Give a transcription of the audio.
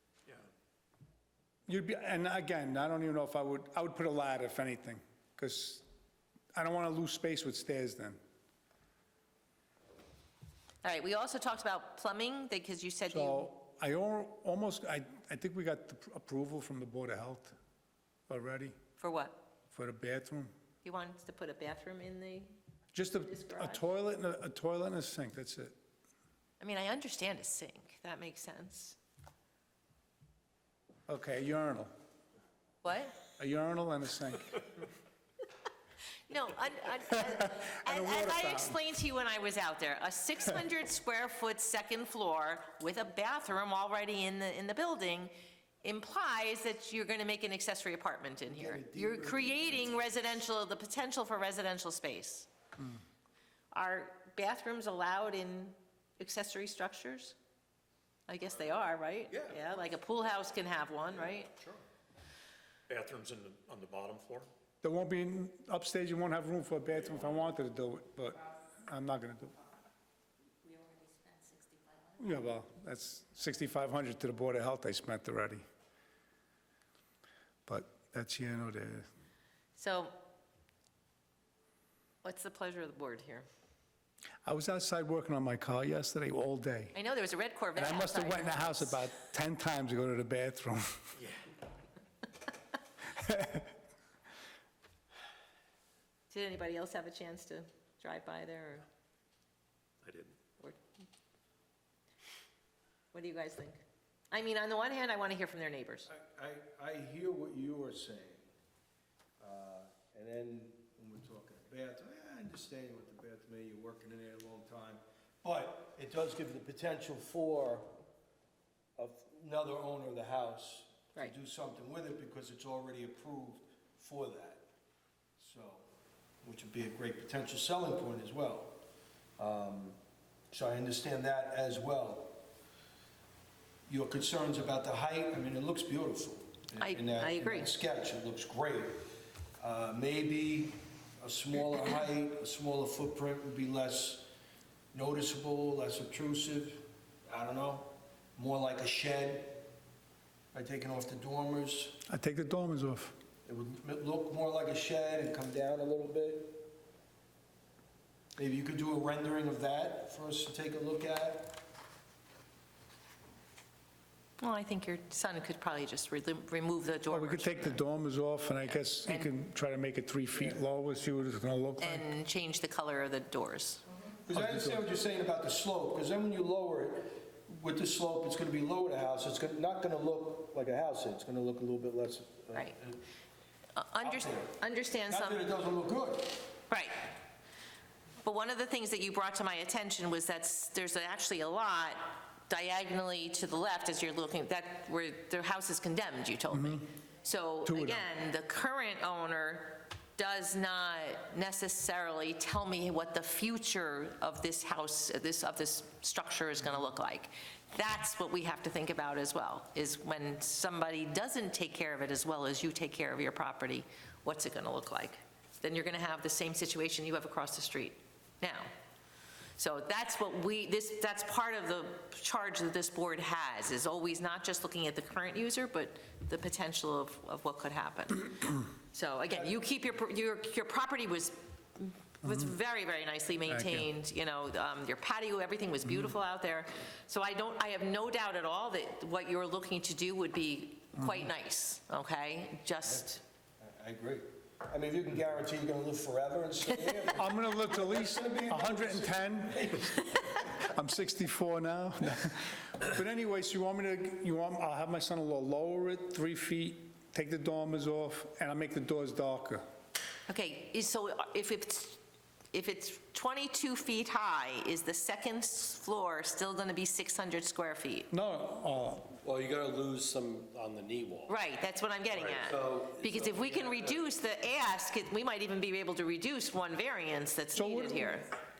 yeah. You'd be, and again, I don't even know if I would, I would put a ladder if anything, because I don't want to lose space with stairs then. All right, we also talked about plumbing, because you said you, So I al- almost, I, I think we got the pr- approval from the Board of Health already for what? for the bathroom. You wanted to put a bathroom in the, Just a This a garage. toilet and a a toilet and a sink, that's it. I mean, I understand a sink, that makes sense. Okay, a urinal, What? a urinal and a sink. No, I, I, And a as water I fountain. explained to you when I was out there, a 600 square foot second floor with a bathroom already in the, in the building implies that you're going to make an accessory apartment in here. You're creating residential, the potential for residential space. Are bathrooms allowed in accessory structures? I guess they are, right? Yeah. Yeah, like a pool house can have one, right? Sure. Bathrooms in the, on the bottom floor? There won't be, upstairs, you won't have room for a bathroom if I wanted to do it, but I'm not going to do it. We already spent 6,500. Yeah, well, that's 6,500 to the Board of Health I spent already. But that's here nor there. So what's the pleasure of the board here? I was outside working on my car yesterday all day, I know, there was a red Corvette and I must have outside went in the your house about 10 times to go to the bathroom. Yeah. Did anybody else have a chance to drive by there, I didn't. or, or, what do you guys think? I mean, on the one hand, I want to hear from their neighbors. I, I hear what you are saying. Uh, And then when we're talking bathroom, eh, I understand what the bathroom, is, you're working in there a long time. But it does give the potential for of another owner of the house to Right. do something with it because it's already approved for that. So, which would be a great potential selling point as well. Um, So I understand that as well. Your concerns about the height, I mean, it looks beautiful. in- I- in that- I in agree. that sketch, it looks great. Uh, Maybe a smaller height, a smaller footprint would be less noticeable, less obtrusive, I don't know, more like a shed by taking off the dormers. I take the dormers off. It would m- look more like a shed and come down a little bit. Maybe you could do a rendering of that for us to take a look at. Well, I think your son could probably just re- remove the Or we door could take the dormers off, and I guess you can try to make it three feet lower, see what it's going to look like. and change the color of the doors. Because I understand what you're saying about the slope, because then when you lower it, with the slope, it's going to be lower the house, it's gonna- not going to look like a house, it's going to look a little bit less. uh, Right. Uh, under- Understand Not some. that it doesn't look good. Right. But one of the things that you brought to my attention was that s- there's actually a lot diagonally to the left as you're looking, that, where the house is condemned, you told me. So Two of them. again, the current owner does not necessarily tell me what the future of this house, of this, of this structure is going to look like. That's what we have to think about as well, is when somebody doesn't take care of it as well as you take care of your property, what's it going to look like? Then you're going to have the same situation you have across the street now. So that's what we, this, that's part of the charge that this board has, is always not just looking at the current user, but the potential of, of what could happen. So again, you keep your, pro- your, your property was, was very, very nicely maintained, you know, um, your patio, everything was beautiful out there. So I don't, I have no doubt at all that what you're looking to do would be quite nice, okay? Just, I- I agree. I mean, if you can guarantee you're going to live forever and stay there, I'm going to look at least 110. I'm 64 now. But anyway, so you want me to, you want, I'll have my son-in-law lower it three feet, take the dormers off, and I'll make the doors darker. Okay, is- so uh, if it's, if it's 22 feet high, is the second s- floor still going to be 600 square feet? No, uh, Well, you're gonna lose some on the knee wall. Right, that's what I'm getting Right, at. so- Because if we can reduce the ask, it- we might even be able to reduce one variance that's So what- needed here.